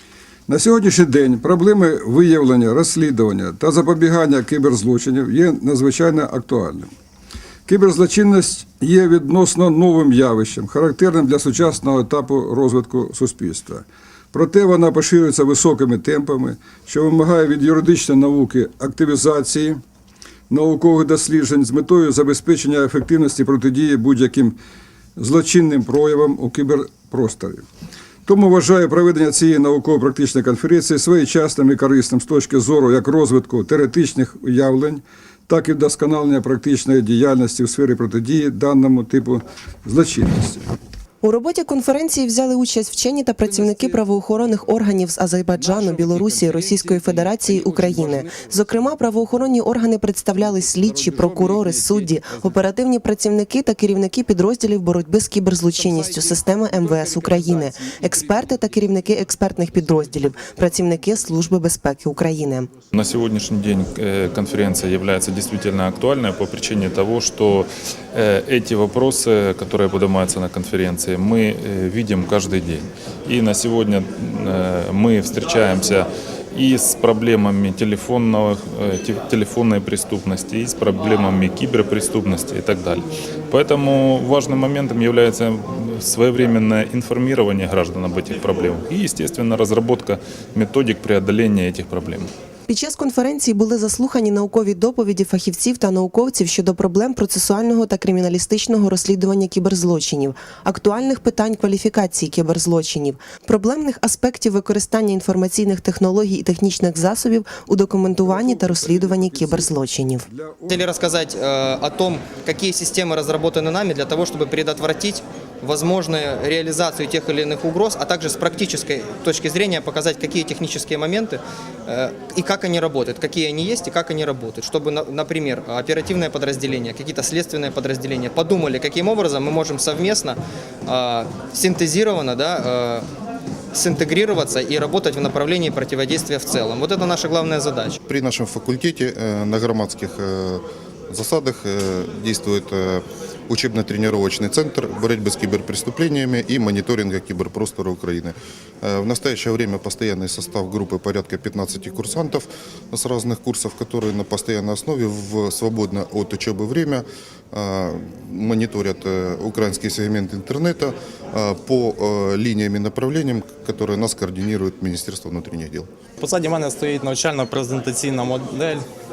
На сьогоднішній день проблеми виявлення, розслідування та запобігання кіберзлочинів є надзвичайно актуальним. Кіберзлочинність є відносно новим явищем, характерним для сучасного етапу розвитку суспільства. Проте вона поширюється високими темпами, що вимагає від юридичної науки активізації наукових досліджень з метою забезпечення ефективності протидії будь-яким злочинним проявам у кіберпросторі. Тому вважаю проведення цієї науково-практичної конференції своєчасним і корисним з точки зору як розвитку теоретичних уявлень, так і вдосконалення практичної діяльності у сфері протидії даному типу злочинності. У роботі конференції взяли участь вчені та працівники правоохоронних органів з Азербайджану, Білорусі, Російської Федерації України. Зокрема, правоохоронні органи представляли слідчі, прокурори, судді, оперативні працівники та керівники підрозділів боротьби з кіберзлочинністю системи МВС України, експерти та керівники експертних підрозділів, працівники служби безпеки України. На сьогоднішній день е, конференція є дійсно актуальною по причині того, що ці питання, які піднімаються на конференції, проекты мы э, видим каждый день. И на сегодня э, мы встречаемся и с проблемами телефонного, э, телефонной преступности, и с проблемами киберпреступности и так далее. Поэтому важным моментом является своевременное информирование граждан об этих проблемах и, естественно, разработка методик преодоления этих проблем. Під час конференції були заслухані наукові доповіді фахівців та науковців щодо проблем процесуального та криміналістичного розслідування кіберзлочинів, актуальних питань кваліфікації кіберзлочинів, проблемних аспектів використання інформаційних технологій і технічних засобів у документуванні та розслідуванні кіберзлочинів. Хотіли розказати е, о том, які системи розроблені нами для того, щоб предотвратити возможную реализацию тех или иных угроз, а также с практической точки зрения показать, какие технические моменты э, и как они работают, какие они есть и как они работают, чтобы, на- например, оперативное подразделение, какие-то следственные подразделения подумали, каким образом мы можем совместно, э, синтезированно, да, э, синтегрироваться и работать в направлении противодействия в целом. Вот это наша главная задача. При нашем факультете на громадских засадах е, действует учебно-тренировочный центр борьбы с киберпреступлениями и мониторинга киберпростора Украины. Е, в настоящее время постоянный состав группы порядка 15 курсантов с разных курсов, которые на постоянной основе в свободное от учебы время э, мониторят э, украинский сегмент интернета э, по линиям и направлениям, которые нас координирует Министерство внутренних дел. Позаді мене стоїть навчально презентаційна модель